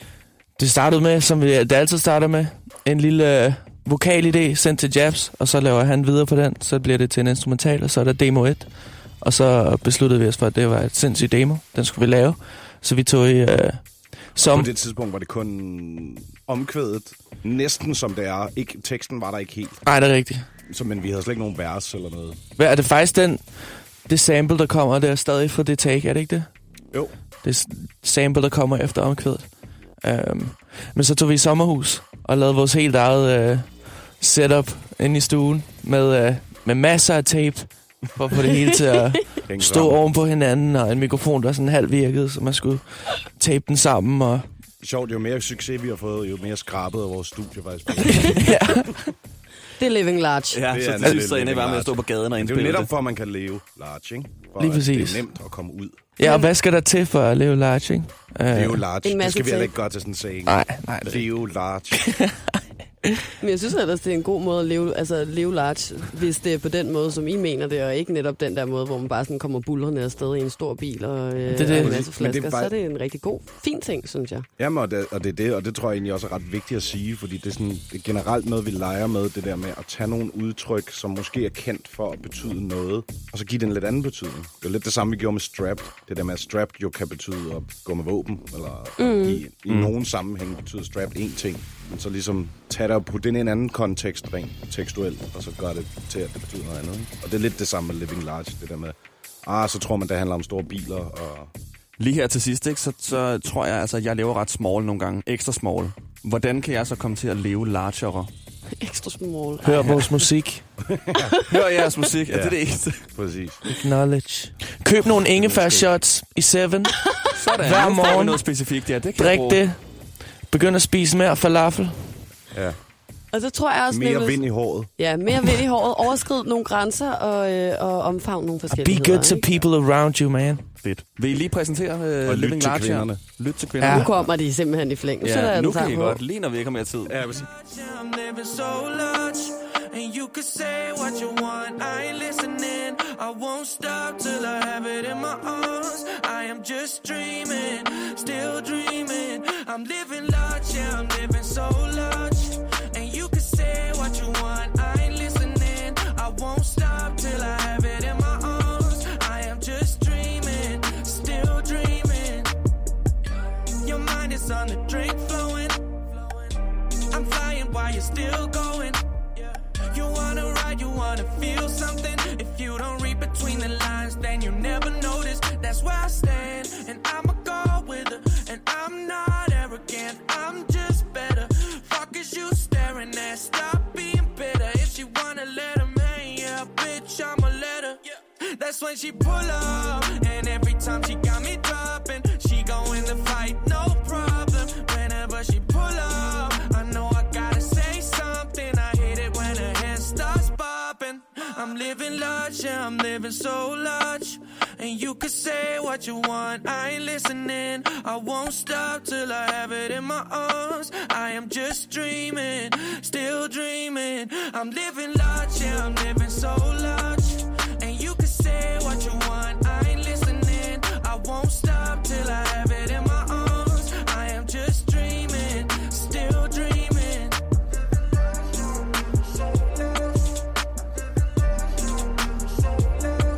det startede med, som vi, det altid starter med, en lille øh, vokalidé sendt til Jabs, og så laver han videre på den. Så bliver det til en instrumental, og så er der demo 1. Og så besluttede vi os for, at det var et sindssygt demo, den skulle vi lave. Så vi tog i... Øh, På som, det tidspunkt var det kun omkvædet, næsten som det er. Ikke, teksten var der ikke helt, nej, det er rigtigt. så, men vi havde slet ikke nogen vers eller noget. Hvad er det faktisk den, det sample, der kommer, det er stadig fra det take, er det ikke det? Jo. Det s- sample, der kommer efter omkvædet. Um, men så tog vi i sommerhus og lavede vores helt eget uh, setup inde i stuen med, uh, med masser af tape for at få det hele til at Hænge stå sammen. oven på hinanden, og en mikrofon, der sådan halv virkede, så man skulle tape den sammen. Og Sjovt, jo mere succes vi har fået, jo mere skrabet af vores studie faktisk. Det er living large. Ja, Det så er til lidt sidst så ender I bare med large. at stå på gaden og Men det er jo indspille netop det. for, at man kan leve large, ikke? For Lige at præcis. Det er nemt at komme ud. ja, og hvad skal der til for at leve large, ikke? Uh, Leve large. En Det masse skal vi ting. heller ikke gøre til sådan en saying. Nej, nej. Det, Leve large. Men jeg synes ellers, det er en god måde at leve, altså, at leve large, hvis det er på den måde, som I mener det, og ikke netop den der måde, hvor man bare sådan kommer bullerne afsted i en stor bil og, øh, er det. og en Men det masse er flasker, bare- så er det en rigtig god, fin ting, synes jeg. Jamen, og det, og det er det, og det tror jeg egentlig også er ret vigtigt at sige, fordi det er, sådan, det er generelt noget, vi leger med, det der med at tage nogle udtryk, som måske er kendt for at betyde noget, og så give det en lidt anden betydning. Det er lidt det samme, vi gjorde med strapped. Det der med, at strapped jo kan betyde at gå med våben, eller mm. i, i mm. nogen sammenhæng betyder strapped én ting, men så ligesom tage det og putte det ind i en anden kontekst rent tekstuelt, og så gør det til, at det betyder noget andet. ikke? Og det er lidt det samme med living large, det der med, ah, så tror man, det handler om store biler, og Lige her til sidst, ikke, så, så tror jeg, altså, at jeg lever ret small nogle gange. Ekstra small. Hvordan kan jeg så komme til at leve largere? Ekstra small. Hør vores musik. Hør jeres musik. Ja. Det er det eneste. præcis. Knowledge. Køb nogle ingefær shots i Seven. Hver Sådan. Nu får vi morgen. Noget specifikt. Ja, det kan jeg Drik bruge. det. Begynd at spise mere falafel. Ja. Og så tror jeg også, Mere Nicolas- vind i håret. Ja, mere vind i håret, overskrid nogle grænser og, øh, og omfavn nogle Be forskelligheder. good to ikke? people around you, man. Fedt. Vil I lige præsentere uh, Og lyt Living til Large? her? kvinderne. Lyt til kvinderne. Nu kommer de simpelthen i flæng. Nu ja, sætter jeg nu den kan I sammen godt. Lige når vi ikke har mere tid. Ja, hvis... Yeah, I'm living so large, and you can say what you want. I ain't listening. I won't stop till I have it in my arms. I am just dreaming, still dreaming. I'm living large, yeah, I'm living so large, and you can say what you want. I ain't listening. I won't stop till I have it in my arms. I am just dreaming, still dreaming. Your mind is on the drink flowing. I'm flying while you're still going. You wanna ride, you wanna feel something. If you don't read between the lines, then you never notice. That's where I stand, and I'ma go with her. And I'm not arrogant, I'm just better. Fuck is you staring at? Stop when she pull up, and every time she got me dropping, she go in the fight, no problem. Whenever she pull up, I know I gotta say something. I hate it when her head starts popping. I'm living large, yeah, I'm living so large. And you can say what you want, I ain't listening. I won't stop till I have it in my arms. I am just dreaming, still dreaming. I'm living large, yeah, I'm living so large. And you can say what you want, I ain't listening. I won't stop till I have it in my arms. I am just dreaming, still dreaming.